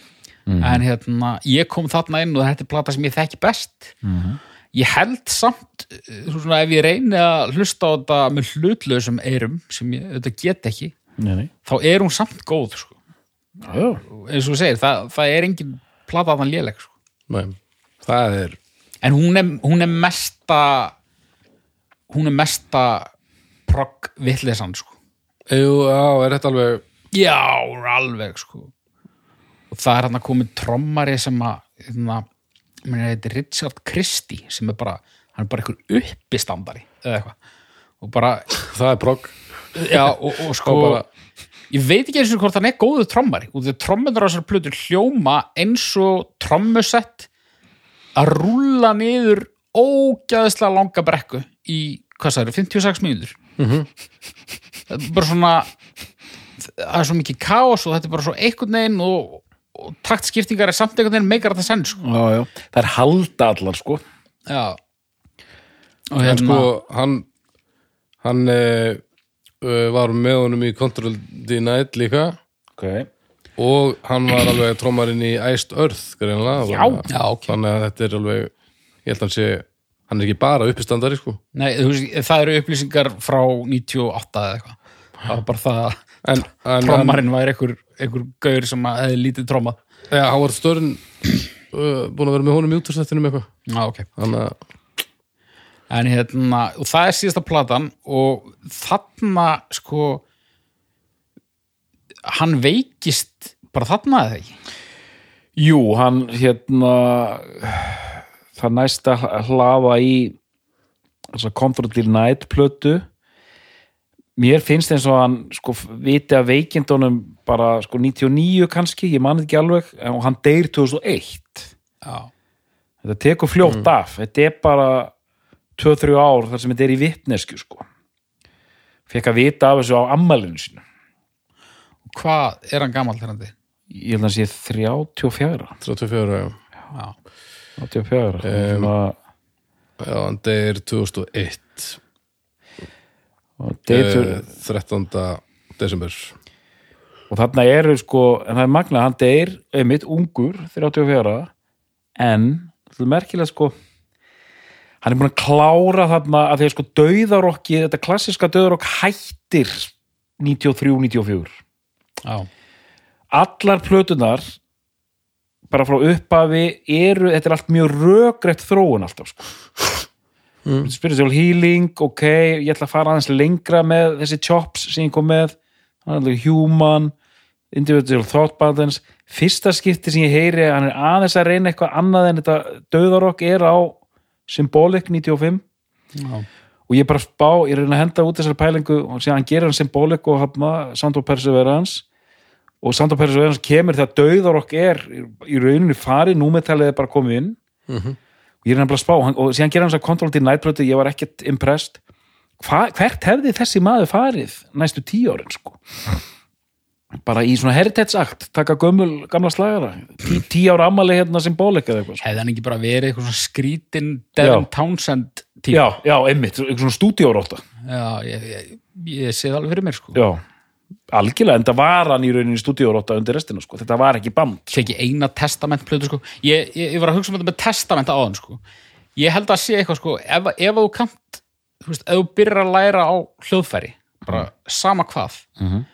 en hérna ég kom þarna inn og þetta er plata sem ég þekki best Mhm. ég held samt eh, svona ef ég reyni að hlusta á þetta með hlutlausum eyrum sem ég þetta get ekki Nei, nei þá er hún samt góð sko. Já, eins og þú segir, það, það er engin plata þann léleg sko. nei Það er, En hún er, hún er mesta hún er mesta progg vittlesan sko. jú, já, er þetta alveg Já, alveg sko. og það er hann að komið trommari sem að hérna, meni, heiti Richard Christie sem er bara, hann er bara einhver uppistandari eða eitthvað og bara, Það er progg já, og, og sko Og bara- ég veit ekki eins og hvort hann er góðu trommari og því að trommunar á þessar plötur hljóma eins og trommusett að rúlla niður ógæðslega langa brekku í, hvað sagði, 56 mínútur Mhm. það er bara svona það er svo mikið kaos og þetta er bara svo einhvern veginn og, og taktskiptingar er samt einhvern veginn meikar þetta senn sko. já, já Það er halda allar sko já og En hérna, sko, hann hann uh, var með honum í Control D Night líka okay. og hann var alveg trómarinn í Iced Earth greinlega Já, Þannig að- já, ok. þannig að þetta er alveg ég held að hann sé, hann er ekki bara uppistandari sko. nei, þú veist, það eru upplýsingar frá 98 eða eitthvað það var bara það en, en trommarinn væri einhver, einhver gaur sem að hefði lítið trommað hann, ja, hann var störn uh, búin að vera með honum í útastættinum eitthvað Já, ok. þannig að En hérna, og það er síðasta platan og þarna, sko, hann veikist bara þarna eða ekki. Jú, hann hérna það næsta hlaða í þessa Comfort Deal Night plötu mér finnst eins og hann sko viti að veikindunum bara sko 99 kannski, ég man ekki alveg og hann deyr 2001 Já. þetta tekur fljótt af þetta er bara 2-3 ár þar sem þetta er í vitnesku sko fekk að vita af þessu á ammælinu sínu Hvað er hann gamall þegar hann þið? ég held að hann sé 34 34 já, 84 um, já hann deyr 2001 og, deytur, eh, 13. desember og þarna eru sko en það er magnað, hann deyr einmitt ungur 34 en það er merkilega sko hann er búin að klára þarna að þegar sko döðarokki, þetta klassiska döðarokk hættir 93-94 Já. allar plötunar bara frá upphafi eru, þetta er allt mjög rökrætt þróun alltaf sko. mm. spiritual healing, ok ég ætla að fara aðeins lengra með þessi chops sem ég kom með hann er alveg human, individual thought patterns fyrsta skipti sem ég heyri að hann er aðeins að reyna eitthvað annað en þetta döðarokk er á Symbolic 95 Já. og ég bara spá, ég reyna að henda út þessar pælingu og síðan hann gerir hann symbolik og hafna Sound of Perseverance og Sound of Perseverance kemur þegar döðarokk er í rauninni farið, númetalið er bara komið inn og ég reyna bara að spá hann, og síðan gerir hann þessar Control til nætbröti, ég var ekkert impressed Hva, hvert hefði þessi maður farið næstu tíu árin sko bara í svona heritage act taka gömul, gamla slagara Tí, tíu ára ammali hérna symbolik eða eitthvað sko. Hefði hann ekki bara verið eitthvað svona skrítin Devin Já. Townsend tíma? já, já, einmitt, einhver svona stúdíóróta Já, ég, ég, ég sé það alveg fyrir mér, sko. Já, algjörlega, en það var hann í rauninni stúdíórótta undir restina, sko. Þetta var ekki band. fekk ég eina testamentplötu sko. ég, ég, ég var að hugsa um þetta með testamenta áðan sko. ég held að sé eitthvað sko, ef, ef þú kannt þú veist, ef þú byrjar að læra á hljóðfæri, bara sama hvað -hmm.